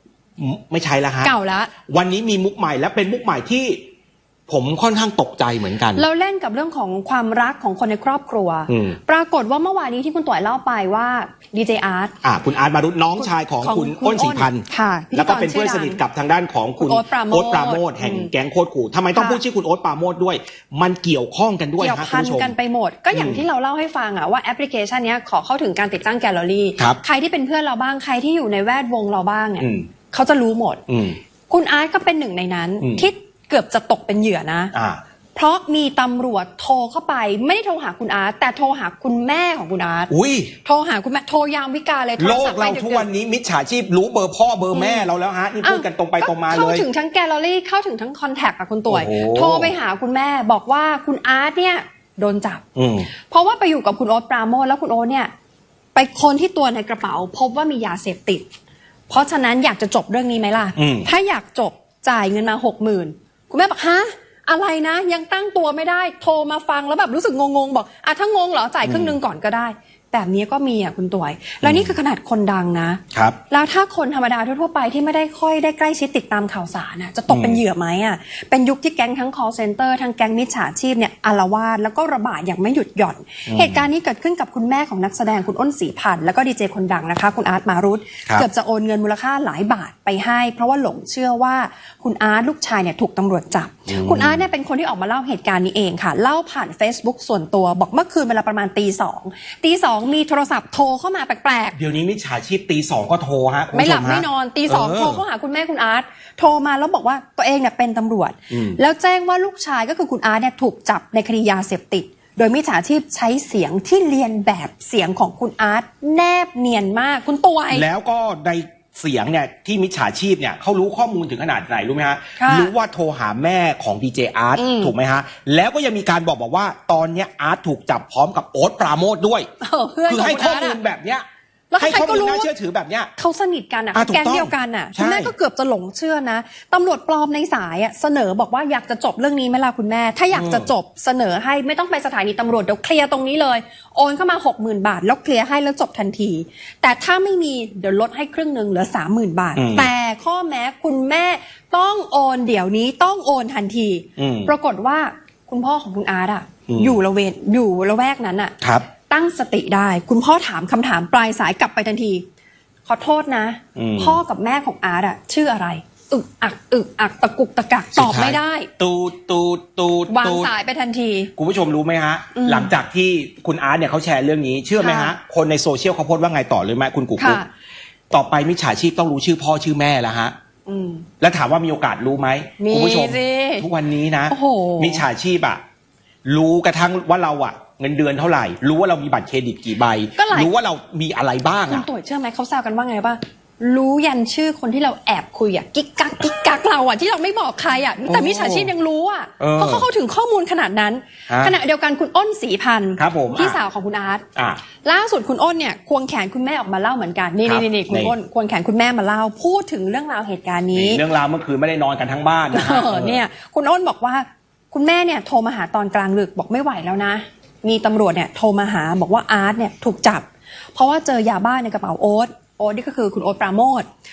มุไม่ใช่ละฮะเก่าละวันนี้มีมุกใหม่และเป็นมุกใหม่ที่ ผมค่อนข้างตกใจเหมือนกัน เราเล่นกับเรื่องของความรักของคนในครอบครัวอืมปรากฏว่าเมื่อวานนี้ที่คุณต่อยเล่าไปว่าดีเจอาร์ตอ่าคุณอาร์ตมารุตน้องชายของของคุณคุณอ้นสีพันธ์ค่ะพิธีกรแล้วก็เป็นเพื่อนสนิทกับทางด้านของคุณคุณโอ๊ตปราโมทโอ๊ตปราโมทแห่งอืมแก๊งโคตรขู่ทำไมต้องค่ะพูดชื่อคุณโอ๊ตปราโมทด้วย มันเกี่ยวข้องกันด้วยเกี่ยวฮะคุพัณนผู้ชมกันไปหมด ก็อย่างอืมที่เราเล่าให้ฟังอะว่าแอปพลิเคชันเนี้ยขอเข้าถึงการติดตั้งแกลเลอรี่ครับใครที่เป็นเพื่อนเราบ้างใครที่อยู่ในแวดวงเราบ้างเนี่ยอืมเขาจะรู้หมดอืมคุณอาร์ตก็เป็นหนึ่งในนั้นอืมที่ เกือบจะตกเป็นเหยื่อนะ อ่า เพราะมีตำรวจโทรเข้าไป ไม่ได้โทรหาคุณอาร์ตแต่โทรหาคุณแม่ของคุณอาร์ตอุ้ยโทรหาคุณแม่โทรยามวิกาเลยโทโลรกศัพท์ไปเราดึกๆทุกวันนี้มิจฉาชีพรู้เบอร์พ่อเบอร์แม่เราแล้วฮะนี่พูดกันตรงไปตรงมาเลเข้าย ถึงทั้งแกลเลอรี่เข้าถึงทั้งคอนแทคกับคุณต่วย โอ้โห โทรไปหาคุณแม่บอกว่าคุณอาร์ตเนี่ยโดนจับ อืม เพราะว่าไปอยู่กับคุณโอ๊ตปราโมทแล้วคุณโอ๊ตเนี่ย ไปคนที่ตัวในกระเป๋า พบว่ามียาเสพติด เพราะฉะนั้นอยากจะจบเรื่องนี้ไหมล่ะ อืม ถ้าอยากจบจ่ายเงินมาหกหมื่น คุณแม่บอกฮะอะไรนะ ยังตั้งตัวไม่ได้โทรมาฟังแล้วแบบรู้สึกงงๆบอกอะถ้างงเหรอจ่ายครึ่งหนึ่งก่อนก็ได้ แบบนี้ก็มีอะคุณตวย แล้วนี่คือขนาดคนดังนะครับ แล้วถ้าคนธรรมดาทั่วๆไปที่ไม่ได้ค่อยได้ใกล้ชิดติดตามข่าวสารน่ะจะตกเป็นเหยื่อไหมอะเป็นยุคที่แก๊งทั้ง call center ทั้งแก๊งมิจฉาชีพเนี่ยอารวาสแล้วก็ระบาดอย่างไม่หยุดหย่อน เหตุการณ์นี้เกิดขึ้นกับคุณแม่ของนักแสดงคุณอ้นศรีพันธ์แล้วก็ดีเจคนดังนะคะ คุณอาร์ตมารุตครับเกือบจะโอนเงินมูลค่าหลายบาทไปให้ เพราะว่าหลงเชื่อว่าคุณอาร์ตลูกชายเนี่ยถูกตำรวจจับ คุณอาร์ตเนี่ยเป็นคนที่ออกมาเล่าเหตุการณ์นี้เองค่ะ เล่าผ่าน Facebook ส่วนตัวบอกเมื่อคืนเวลาประมาณตีสองตีสองมีโทรศัพท์โทรเข้ามาแปลกๆ เดี๋ยวนี้มิจฉาชีพตีสองก็โทรฮะคุณไม่ผู้หชลับฮะ ไม่นอนตีสองเออ โทรเข้าหาคุณแม่คุณอาร์ตโทรมาแล้วบอกว่าตัวเองเนี่ยเป็นตำรวจ อืม แล้วแจ้งว่าลูกชายก็คือคุณอาร์ตเนี่ยถูกจับในคดียาเสพติด โดยมิจฉาชีพใช้เสียงที่เรียนแบบเสียงของคุณอาร์ตแนบเนียนมากคุณตัวไอแล้วก็ใน เสียงเนี่ยที่มิจฉาชีพเนี่ยเขารู้ข้อมูลถึงขนาดไหนรู้ไหมฮะค่ะรู้ว่าโทรหาแม่ของดีเจอาร์ตอืม ถูกไหมฮะ แล้วก็ยังมีการบอกบอกว่าตอนเนี้ยอาร์ตถูกจับพร้อมกับโอ๊ตปราโมทด้วย เออเพื่อนคือของให้คุณข้ออาร์ตมูลอะแบบเนี้ย แล้วให้ใครข้อก็มูลรู้น่าว่าเชื่อถือแบบเนี้ย เขาสนิทกันอะอะถูกแก๊งต้องเดียวกันอะใช่ คุณแม่ก็เกือบจะหลงเชื่อนะตำรวจปลอมในสายอะเสนอบอกว่าอยากจะจบเรื่องนี้ไหมล่ะคุณแม่ ถ้าอยากจะจบเสนอให้ไม่ต้องไปสถานีตำรวจเดี๋ยวเคลียร์ตรงนี้เลย โอนเข้ามา 6 0,000 บาท แล้วเคลียร์ให้แล้วจบทันที แต่ถ้าไม่มีเดี๋ยวลดให้ครึ่งหนึ่งเหลือ 30,000 บาท อืมแต่ข้อแม้คุณแม่ต้องโอนเดี๋ยวนี้ต้องโอนทันที อืมปรากฏว่าคุณพ่อของคุณอาร์ตอะอืม อยู่ละเวนอยู่ละแวกนั้นอะ ครับ ตั้งสติได้ คุณพ่อถามคำถามปลายสายกลับไปทันที ขอโทษนะอืมพ่อกับแม่ของอาร์ตอะชื่ออะไร อึกอักอึกอักตะกุกตะกักตอบไม่ได้ ตูดตูดตูดวางตูดสายไปทันที คุณผู้ชมรู้ไหมฮะ อืมหลังจากที่คุณอาร์ตเนี่ยเขาแชร์เรื่องนี้ เชื่อไหมฮะ ค่ะ คนในโซเชียลเขาโพสต์ว่าไงต่อเลยไหมคุณกุ๊กกุ๊กค่ะ ต่อไปมิจฉาชีพต้องรู้ชื่อพ่อชื่อแม่แล้วฮะ อืม แล้วถามว่ามีโอกาสรู้ไหมมีคุณผู้ชมสิทุกวันนี้นะโอ้โหมิจฉาชีพอะรู้กระทั่งว่าเราอะ เงินเดือนเท่าไหร่ รู้ว่าเรามีบัตรเครดิตกี่ใบ ก็หลาย รู้ว่าเรามีอะไรบ้างคุณอะ ตุ๋ยเชื่อไหมเขาแซวกันว่าไงป่ะรู้ยันชื่อคนที่เราแอบคุยอะกิ๊กกักกิ๊กกักเราอะที่เราไม่บอกใครอะแต่มิจฉาชีพยังรู้อะเออเพราะเขาเข้าถึงข้อมูลขนาดนั้น ฮะขณะเดียวกันคุณอ้นสีพันธ์ครับผมพี่อะ สาวของคุณอาร์ต อะ ล่าสุดคุณอ้นเนี่ยควงแขนคุณแม่ออกมาเล่าเหมือนกันนี่ครับ นี่นี่คุณนี่อ้นควงแขนคุณแม่มาเล่าพูดถึงเรื่องราวเหตุการณ์นี้เรื่องราวเมื่อคืนไม่ได้นอนกันทั้งบ้านนะฮะ เออเนี่ยคุณอ้นบอกว่าคุณแม่เนี่ยโทรมาหาตอนกลางดึกบอกไม่ไหวแล้วนะ มีตำรวจเนี่ยโทรมาหาบอกว่าอาร์ตเนี่ยถูกจับ เพราะว่าเจอยาบ้าในกระเป๋าโอ๊ตโอ๊ตนี่ก็คือคุณโอ๊ตปราโมท